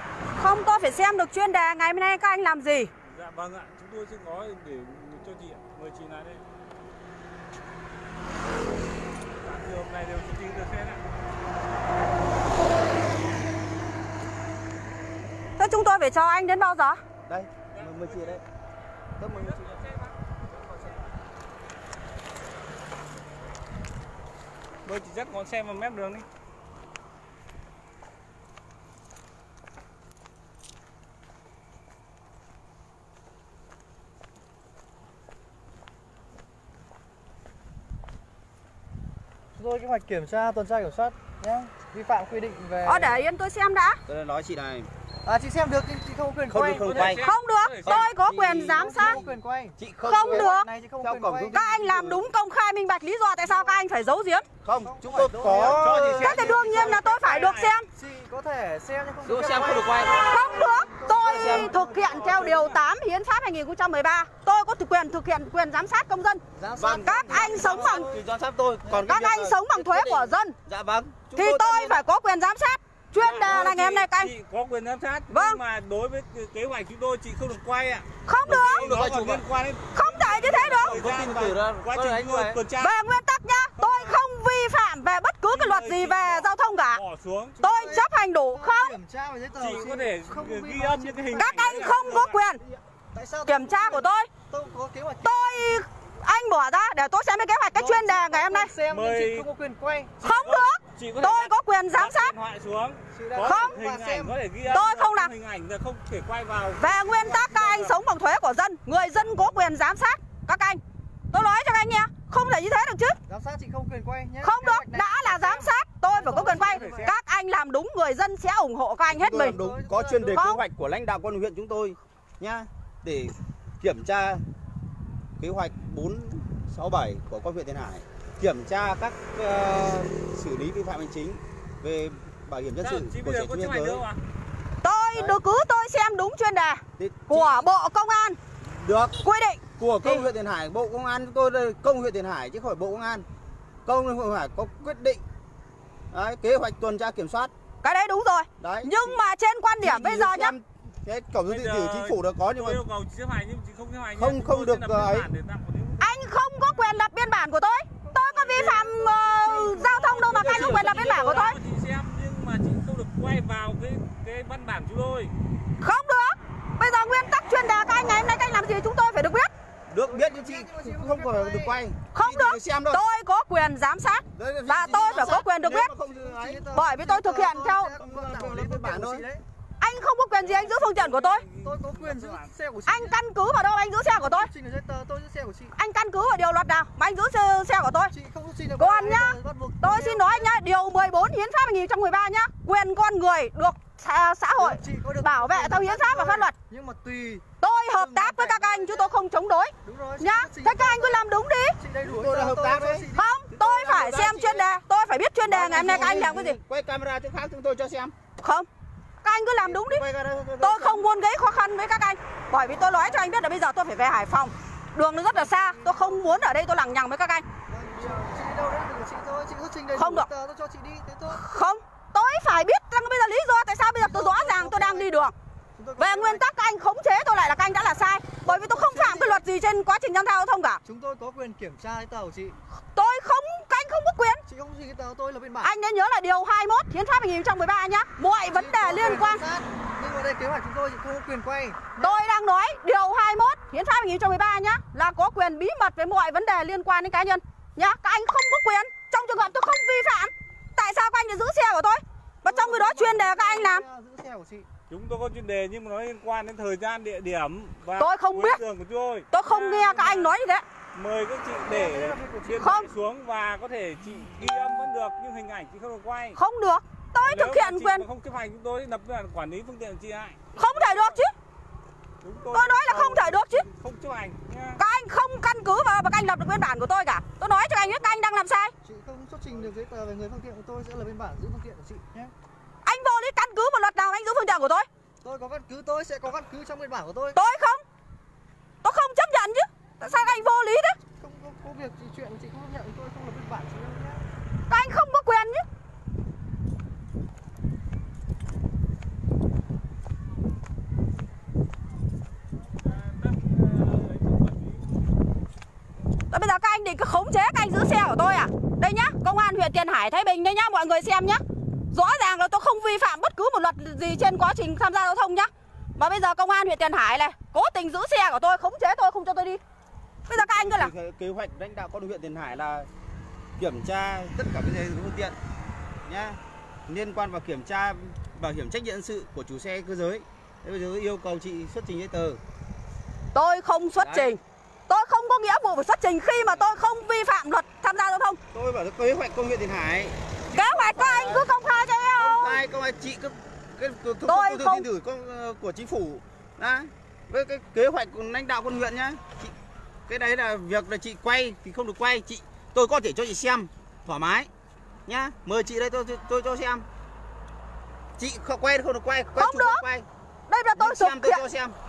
Không tôi phải xem được chuyên đề ngày hôm nay các anh làm gì Dạ vâng ạ, chúng tôi sẽ có để cho chị ạ. Mời chị lại đây. Dạ, hôm nay đều xuất trình được xe ạ. Thế chúng tôi phải cho anh đến bao giờ đây mời, mời chị đây tôi mời, mời chị Mời chị dắt con xe vào mép đường đi. Tôi kế hoạch kiểm tra tuần tra kiểm soát nhé vi phạm quy định về Ờ để yên tôi xem đã. Tôi nói chị này. À chị xem được nhưng chị không có quyền Không quay. được, không quay. Không được, tôi có Chị quyền giám không sát quyền quay. Chị Không Kế được. này chị không Theo quyền quay. Các anh làm đúng công khai minh bạch lý do tại sao các anh phải giấu giếm. Không chúng tôi có cho chị Thế thì đương nhiên là tôi phải được xem. Chị có thể xem nhưng không Tôi được xem không được quay. Không được. Tôi thực hiện theo điều 8 Hiến pháp 2013 Tôi có quyền thực hiện quyền giám sát công dân Vâng. Các anh sống bằng giám sát tôi còn Các anh là- sống bằng thuế của dân Dạ vâng Chúng Thì tôi nhiên- phải có quyền giám sát Chuyên đề là ngày hôm nay các anh Chị có quyền giám sát. Vâng. Nhưng mà đối với kế hoạch chúng tôi chị không được quay ạ. Không được Không được còn liên ạ. quan đến Không thể như thế được quá trình tôi tuần tra. Về nguyên tắc nhá Tôi không vi phạm về bất cứ cái luật gì về giao thông cả Bỏ xuống. Tôi chấp hành đủ không Chị có thể không ghi âm những cái hình Các anh không có quyền tôi kiểm tra của tôi. tôi Anh bỏ ra để tôi xem cái kế hoạch cái chuyên đề ngày hôm nay. xem Mời- chị không có quyền quay. Không được. Tôi có quyền giám sát. điện thoại xuống. Không. Tôi không làm. Hình ảnh là không thể quay vào. Về nguyên tắc các anh sống bằng thuế của dân. Người dân có quyền giám sát Các anh. Tôi nói cho các anh nghe Không thể như thế được chứ. Giám sát chị không quyền quay nhé. Không được Đã là giám sát Tôi phải có quyền quay. Các anh làm đúng Người dân sẽ ủng hộ các anh hết mình. đúng có chuyên đề kế hoạch của lãnh đạo quân huyện chúng tôi nhá để kiểm tra kế hoạch 467 của con huyện Tiền Hải kiểm tra các ờ, xử lý vi phạm hành chính về bảo hiểm dân Sao sự chị của trẻ hành giới? Tôi Đấy. được cứ tôi xem đúng chuyên đề Thì Của Bộ Công an. Được. Quy định. Của công Thì- huyện Tiền Hải bộ công an chúng tôi đây công huyện Tiền Hải chứ không phải bộ công an. Công huyện Tiền Hải có quyết định. Đấy, kế hoạch tuần tra kiểm soát. Cái đấy đúng rồi. Đấy Nhưng mà trên quan điểm Chị bây giờ nhá xem cái cổng thông Bây tin giờ điện tử chính phủ đã có nhưng mà yêu cầu chấp hành nhưng chị không chấp hành. Không- không được, ấy. lý. Anh không có quyền lập biên bản của tôi Tôi có vi phạm ờ, giao thông đâu mà các anh có quyền lập biên bản của tôi Chị xem nhưng mà chị không được quay vào cái cái văn bản chúng tôi. Không được Bây giờ nguyên tắc chuyên đề các anh ngày hôm nay các anh làm gì chúng tôi phải được biết được biết nhưng chị không còn được quay Không Chị được xem thôi Tôi có quyền giám sát Và tôi phải có quyền được biết không Bởi vì tôi thực hiện theo bản thôi. Anh quyền gì anh giữ phương tiện của tôi? Tôi có quyền giữ xe của chị Anh căn cứ vào đâu anh giữ xe của tôi? Trình giấy tờ tôi giữ xe của chị. Anh căn cứ vào điều luật nào mà anh giữ xe, xe của tôi? Chị không được Còn nhá, Tôi xin nói nhá Điều 14 Hiến pháp 2013 nhá Quyền con người được xã, xã hội chị có được bảo vệ theo hiến pháp và pháp luật. Nhưng mà tùy Tôi hợp tác với các anh chứ tôi không chống đối. Đúng rồi Nhá Thế các anh cứ làm đúng đi. Tôi là hợp tác đấy. Không tôi phải xem chuyên đề. Tôi phải biết chuyên đề ngày hôm nay các anh làm cái gì. quay camera chỗ khác chúng tôi cho xem. Không anh cứ làm đúng đi. Tôi không muốn gây khó khăn với các anh. Bởi vì tôi nói cho anh biết là bây giờ tôi phải về Hải Phòng. Đường nó rất là xa Tôi không muốn ở đây tôi lằng nhằng với các anh. Không được. Không Tôi phải biết rằng bây giờ lý do tại sao bây giờ tôi rõ ràng tôi đang đi đường. Về nguyên tắc các anh khống chế tôi lại là các anh đã là sai. Bởi vì tôi không phạm cái luật gì trên quá trình tham gia giao thông cả. Chúng tôi có quyền kiểm tra tờ của chị Tôi không, các anh không có quyền chị không trình giấy tờ tôi là biên bản Anh nên nhớ là điều 21 Hiến pháp 2013 nhá. Mọi vấn Chị đề có liên quan. sát, nhưng mà đây kế hoạch chúng tôi chị không có quyền quay. Tôi đang nói điều 21 Hiến pháp 2013 nhá Là có quyền bí mật với mọi vấn đề liên quan đến cá nhân Nhá. Các anh không có quyền. Trong trường hợp tôi không vi phạm Tại sao các anh lại giữ xe của tôi? Và trong cái đó chuyên đề các anh làm. Giữ xe của chị. Chúng tôi có chuyên đề nhưng mà nó liên quan đến thời gian, địa điểm và Tôi không biết. đường của tôi. Tôi không nghe các anh nói như thế Mời các chị để điện Không. thoại xuống và có thể chị ghi âm vẫn được nhưng hình ảnh chị không được quay. Không được. Tôi Nếu thực mà hiện chị quyền mà không chấp hành chúng tôi lập quản lý phương tiện của chị lại. Không thể được chứ. Chúng Tôi nói là không thể được chứ. Không chấp hành nha. Các anh không căn cứ vào và các anh lập được biên bản của tôi cả. Tôi nói cho anh biết các anh đang làm sai. Chị không xuất trình được giấy tờ về người phương tiện của tôi sẽ là biên bản giữ phương tiện của chị nhé. Anh vô lý căn cứ vào luật nào anh giữ phương tiện của tôi? Tôi có căn cứ tôi sẽ có căn cứ trong biên bản của tôi. Tôi không Tại sao anh vô lý thế? Không có, có việc gì chuyện chị không nhận tôi không là bên bạn chị đâu nhé. Các anh không có quyền nhé. Đó, bây giờ các anh định cứ khống chế các anh giữ xe của tôi à? Đây nhá, công an huyện Tiền Hải Thái Bình đây nhá, mọi người xem nhá. Rõ ràng là tôi không vi phạm bất cứ một luật gì trên quá trình tham gia giao thông nhá. Mà bây giờ công an huyện Tiền Hải này cố tình giữ xe của tôi, khống chế tôi không cho tôi đi. Bây giờ các anh cứ là Kế- hoạch lãnh đạo con huyện Tiền Hải là kiểm tra tất cả các phương tiện nhá liên quan vào kiểm tra bảo hiểm trách nhiệm dân sự của chủ xe cơ giới. Thế bây giờ yêu cầu chị xuất trình giấy tờ. Tôi không xuất Đấy. trình. Tôi không có nghĩa vụ phải xuất trình khi mà tôi không vi phạm luật tham gia giao thông. Tôi bảo là kế hoạch công huyện Tiền Hải. Kế hoạch các anh cứ công khai cho em. Công khai công khai chị cứ cái Tôi không- điện tử ờ, của chính phủ. Đã với cái kế hoạch của lãnh đạo con huyện nhá. Chị, cái đấy là việc là chị quay thì không được quay. Chị tôi có thể cho chị xem thoải mái nhá. Mời chị đây tôi tôi, tôi cho xem. Chị không quay không được quay? Quay Không được. quay. Đây là tôi thực xem tôi hiện cho xem.